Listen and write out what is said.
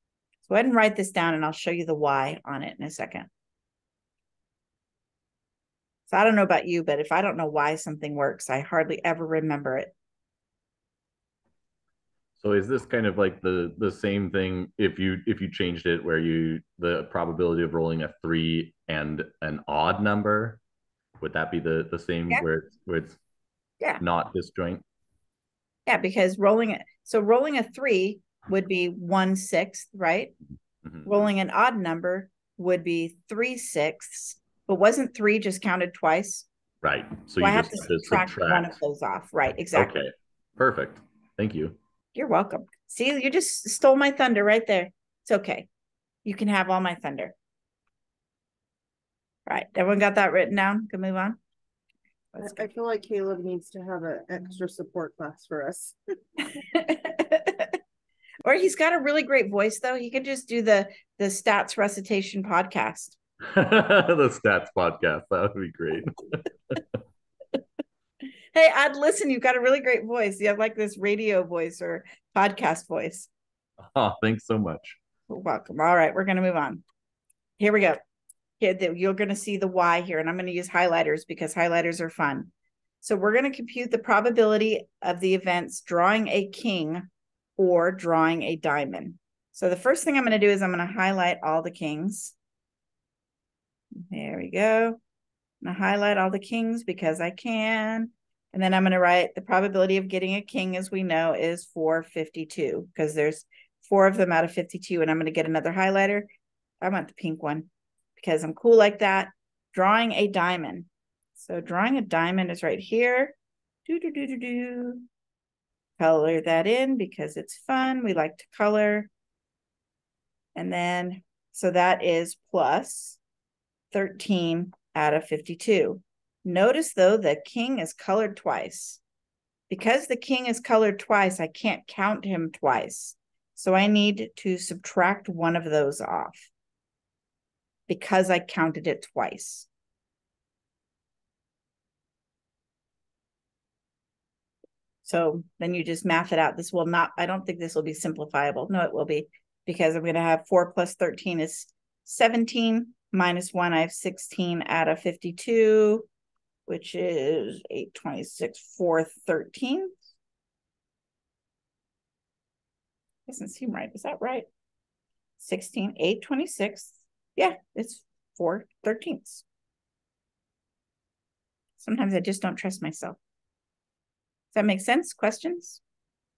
So go ahead and write this down and I'll show you the why on it in a second. So I don't know about you, but if I don't know why something works, I hardly ever remember it. So is this kind of like the the same thing if you if you changed it where you the probability of rolling a three and an odd number? Would that be the the same Yeah. where it's where it's Yeah. not disjoint? Yeah, because rolling it, so rolling a three would be one sixth, right? Mhm. Rolling an odd number would be three sixths, but wasn't three just counted twice? Right. So So you I have just to have to subtract one of those off, right? Exactly. Okay. Perfect. Thank you. You're welcome. See, you just stole my thunder right there. It's okay. You can have all my thunder. All right, everyone got that written down? Can move on? I, Let's I feel like Caleb needs to have an extra support class for us. Or he's got a really great voice though. He could just do the the stats recitation podcast. the stats podcast. That would be great. Hey, I'd listen. You've got a really great voice. You have like this radio voice or podcast voice. Oh, thanks so much. You're welcome. All right, we're gonna move on. Here we go. Here, you're gonna see the Y here, and I'm gonna use highlighters because highlighters are fun. So we're gonna compute the probability of the events drawing a king or drawing a diamond. So the first thing I'm gonna do is I'm gonna highlight all the kings. There we go. I'm gonna highlight all the kings because I can. And then I'm gonna write the probability of getting a king, as we know, is four fifty-two, because there's four of them out of fifty-two, and I'm gonna get another highlighter. I want the pink one because I'm cool like that. Drawing a diamond. So drawing a diamond is right here. Do do do do do. Color that in because it's fun. We like to color. And then, so that is plus 13 out of 52. Notice though, the king is colored twice. Because the king is colored twice, I can't count him twice. So I need to subtract one of those off because I counted it twice. So then you just math it out. This will not, I don't think this will be simplifiable. No, it will be because I'm going to have four plus 13 is 17 minus one. I have 16 out of 52, which is 826, 413. Doesn't seem right. Is that right? 16, 826. Yeah, it's four thirteenths. Sometimes I just don't trust myself. Does that make sense? Questions?